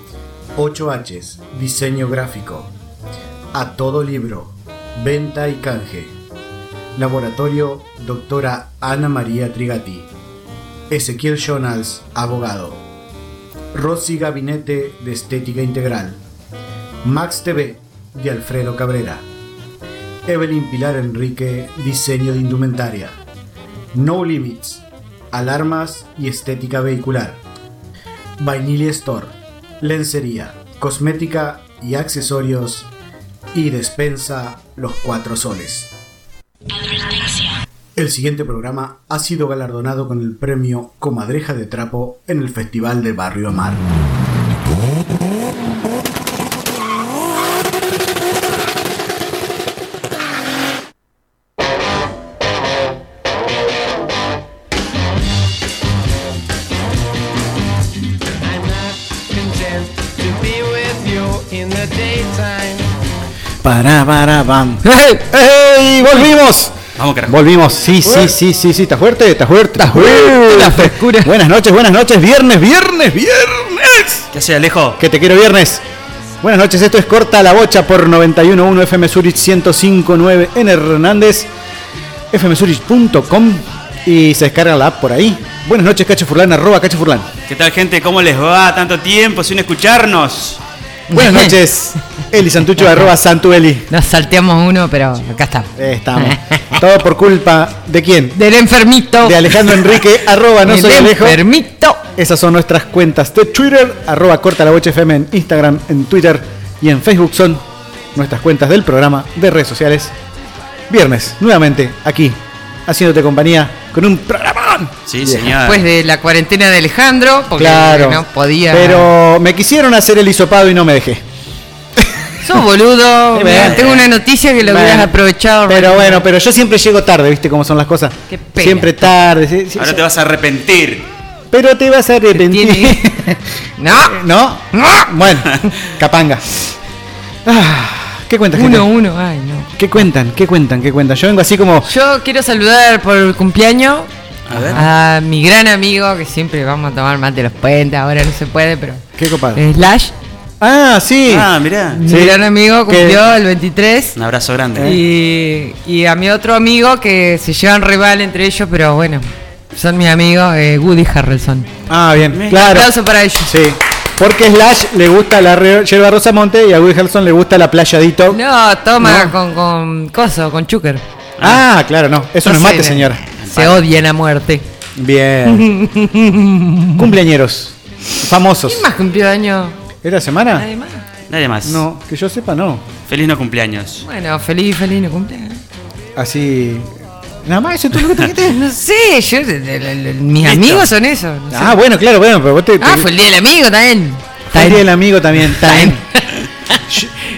8Hs, diseño gráfico. A todo libro, venta y canje. Laboratorio Doctora Ana María Trigati. Ezequiel Jonas, abogado. Rosy Gabinete de Estética Integral. Max TV, de Alfredo Cabrera. Evelyn Pilar Enrique, diseño de indumentaria. No Limits, alarmas y estética vehicular. Vainilla Store, lencería, cosmética y accesorios. Y despensa los cuatro soles. Advertencia. El siguiente programa ha sido galardonado con el premio Comadreja de Trapo en el Festival de Barrio Mar. I'm not content to be with you in the daytime. Para, para, bam. ¡Ey! ¡Ey! ¡Volvimos! Vamos, carajo. Volvimos, sí, sí, sí, sí, sí, está fuerte, está fuerte, está fuerte, la frescura. Buenas noches, buenas noches, viernes, viernes, viernes. ¿Qué hace Alejo? Que te quiero viernes. Buenas noches, esto es Corta la Bocha por 91.1 FM Zurich 105.9 en Hernández, fmsurich.com y se descarga la app por ahí. Buenas noches, Cacho Furlan, arroba Cacho Furlan. ¿Qué tal, gente? ¿Cómo les va? Tanto tiempo sin escucharnos. Buenas noches, Eli Santucho, arroba Santueli. Nos salteamos uno, pero acá está. Eh, Estamos. Todo por culpa de quién? Del enfermito. Eh, de Alejandro Enrique, arroba no Del soy Alejo. Ah. enfermito. Esas son nuestras cuentas de Twitter, arroba corta la bocha FM en Instagram, en Twitter y en Facebook son nuestras cuentas del programa de redes sociales. Viernes, nuevamente, aquí, haciéndote compañía con un programa. Sí, señor. pues, Después de la cuarentena de Alejandro, porque Claro. no podía. Pero me quisieron hacer el hisopado y no me dejé. Sos boludo. Sí, Mirá, bueno. tengo una noticia que lo Bueno, hubieras aprovechado. Pero bueno, pero yo siempre llego tarde, ¿viste cómo son las cosas? Qué pena. Siempre tarde. sí, sí, Ahora sí. te vas a arrepentir. Pero te vas a arrepentir. Tiene- No. ¿No? Bueno, capanga. Ah, ¿Qué cuentas, gente? Uno, uno. Ay, no. ¿Qué cuentan? ¿Qué cuentan? ¿Qué cuentan? Yo vengo así como. Yo quiero saludar por el cumpleaños A ver. a mi gran amigo, que siempre vamos a tomar mate los puentes, ahora no se puede, pero... Qué copado. Slash, Ah, sí. Ah, mirá. mi Sí. gran amigo, Que- cumplió el 23. Un abrazo grande. Eh. Y, y a mi otro amigo que se llevan rival entre ellos, pero bueno, son mis amigos, eh, Woody Harrelson. Ah, bien. Me- Claro. Aplauso para ellos. Sí. Porque Slash le gusta la re- yerba rosamonte y a Will Harrelson le gusta la playadito. No, toma No. con, con coso, con chucker. Ah, claro, no. Eso no, es sé, mate, no- señora. Se odian a muerte. Bien. Cumpleañeros. Famosos. ¿Quién más cumplió año? ¿Era semana? Nadie más. ¿eh? Nadie más. No, que yo sepa, no. Feliz no cumpleaños. Bueno, feliz, feliz no cumpleaños. Así. Nada más, eso es todo lo que te quité. No sé, yo, de- de- de- de- mis Listo. amigos son esos. no sé. Ah, bueno, claro, bueno, pero vos te. Ah, te- fue el día del amigo también. Fue el día del amigo también. Time.